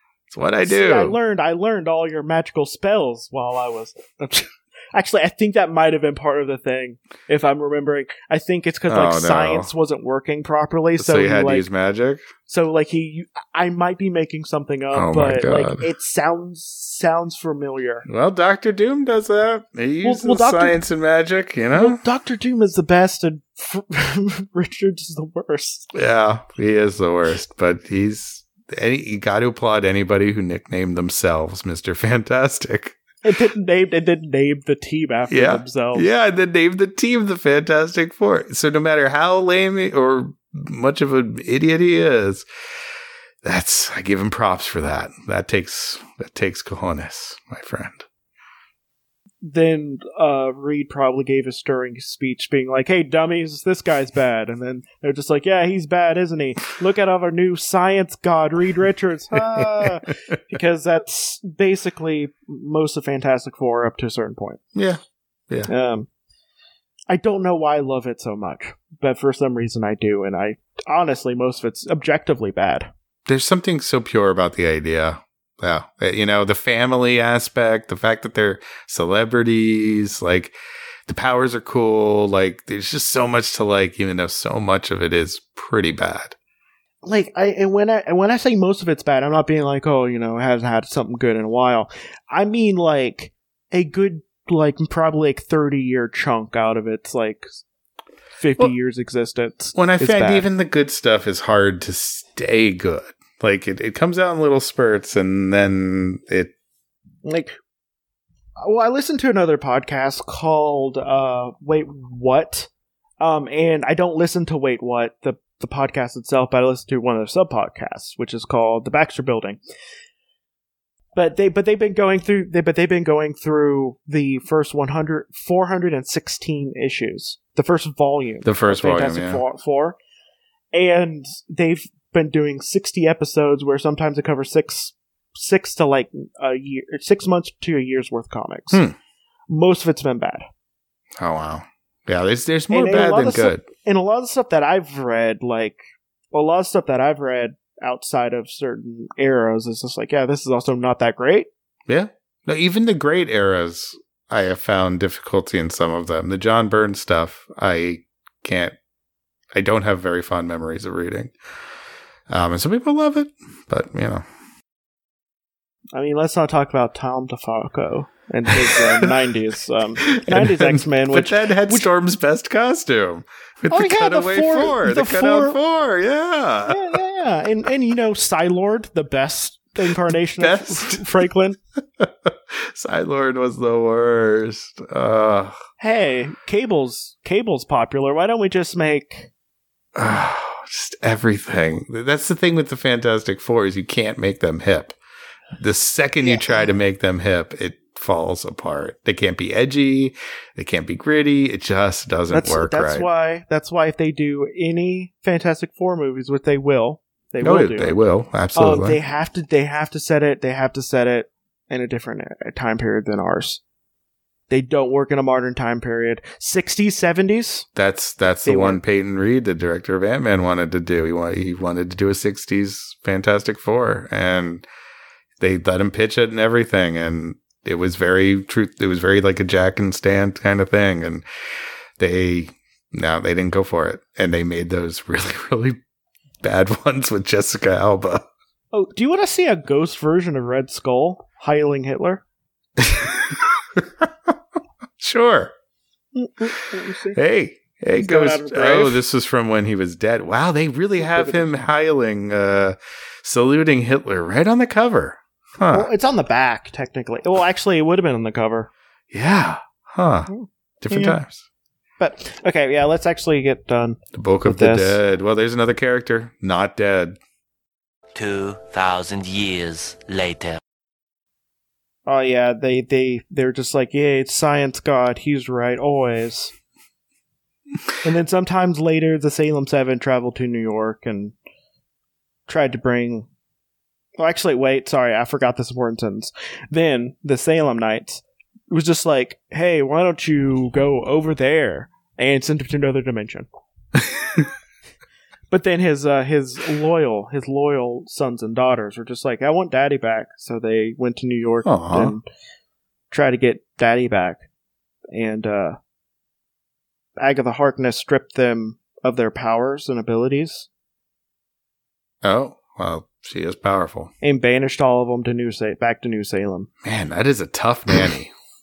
That's what I do. See, I learned, I learned all your magical spells while I was. actually, I think that might have been part of the thing, if I'm remembering. I think it's because Oh, like no. science wasn't working properly, so, so, you he, had to like, use magic? So like he, I might be making something up, Oh my but like God. it sounds sounds familiar. Well, Doctor Doom does that. He Well- uses well, Dr. science and magic, you know? Well, Doctor Doom is the best, and Richards is the worst. Yeah, he is the worst, but he's any, you got to applaud anybody who nicknamed themselves Mr. Fantastic. It didn't name it didn't name the team after Yeah. themselves. Yeah, and then named the team the Fantastic Four. So no matter how lame he- or much of an idiot he is, that's I give him props for that. That takes that takes cojones, my friend. Then uh, Reed probably gave a stirring speech, being like, "Hey, dummies, this guy's bad." And then they're just like, "Yeah, he's bad, isn't he? Look at our new science god, Reed Richards." Ah. because that's basically most of Fantastic Four up to a certain point. Yeah. Um, I don't know why I love it so much, but for some reason I do, and I honestly most of it's objectively bad. There's something so pure about the idea. Yeah. Uh, You know, the family aspect, the fact that they're celebrities, like the powers are cool, like there's just so much to like, even though so much of it is pretty bad. Like I and when I and when I say most of it's bad, I'm not being like, oh, you know, it hasn't had something good in a while. I mean like a good like probably like 30 year chunk out of its like 50 Well- years existence. When I is fact, bad. even the good stuff is hard to stay good. Like it, it comes out in little spurts and then it. like uh, well i listened to another podcast called uh wait what um and i don't listen to wait what the the podcast itself but i listen to one of their sub podcasts which is called the baxter building but they but they've been going through they but they've been going through the first 100 416 issues the first volume The first volume, Fantastic yeah. Four, Four. and they've been doing sixty episodes where sometimes they cover six, six to like a year, six months to a year's worth comics. Hmm. Most of it's been bad, Oh, wow. Yeah, there's, there's more And a bad lot than of stuff- good. and a lot of the stuff that I've read, like a lot of stuff that I've read outside of certain eras, is just like, yeah, this is also not that great. No, even the great eras, I have found difficulty in some of them. The John Byrne stuff, I can't, I don't have very fond memories of reading. Um, and some people love it, but you know, I mean, let's not talk about Tom DeFalco and his uh, nineties. um, 90s then- X-Men, which- but then had which- Storm's best costume with Oh, the yeah, the cutaway four- four, the, the cutout four- four, yeah. yeah, yeah, yeah, and and you know, Psylord, the best incarnation Best. of Franklin. Psylord was the worst. Ugh. hey, cable's cable's popular. Why don't we just make Ah, just everything. That's the thing with the Fantastic Four is you can't make them hip. The second Yeah. you try to make them hip, it falls apart. They can't be edgy. They can't be gritty. It just doesn't that's work that's right. why that's why if they do any Fantastic Four movies, which they will, they No, will do. they will um, absolutely. they have to they have to set it they have to set it in a different uh, time period than ours. They don't work in a modern time period. 60s, 70s. that's that's they the one won't. Peyton Reed, the director of Ant Man, wanted to do. He wanted he wanted to do a '60s Fantastic Four, and they let him pitch it and everything, and it was very truth. It was very like a Jack and Stand kind of thing, and they no, they didn't go for it, and they made those really really bad ones with Jessica Alba. Oh, do you want to see a ghost version of Red Skull hailing Hitler? Sure. Mm, mm, let me see. Hey, hey, He's not out Ghost. of the grave. Oh, this is from when he was dead. Wow, they really have him hailing, uh, saluting Hitler right on the cover. Huh. Well, it's on the back technically. Well, actually, it would have been on the cover. Yeah. Huh. Different Oh, Yeah. times. But okay, yeah, let's actually get done. The Book of With the this. Dead. Well, there's another character. Not dead. 2,000 years later. Oh yeah, they they they're just like, yeah, it's science god, he's right always. and then sometimes later, the Salem Seven traveled to New York and tried to bring. Well, actually, wait, sorry, I forgot this important sentence. Then the Salem Knights was just like, hey, why don't you go over there and send him to another dimension? But then his uh, his loyal his loyal sons and daughters were just like, I want daddy back. So they went to New York Aw. and tried to get daddy back. And uh, Agatha Harkness stripped them of their powers and abilities Oh, well, she is powerful. and banished all of them to New Sa- back to New Salem. Man, that is a tough nanny.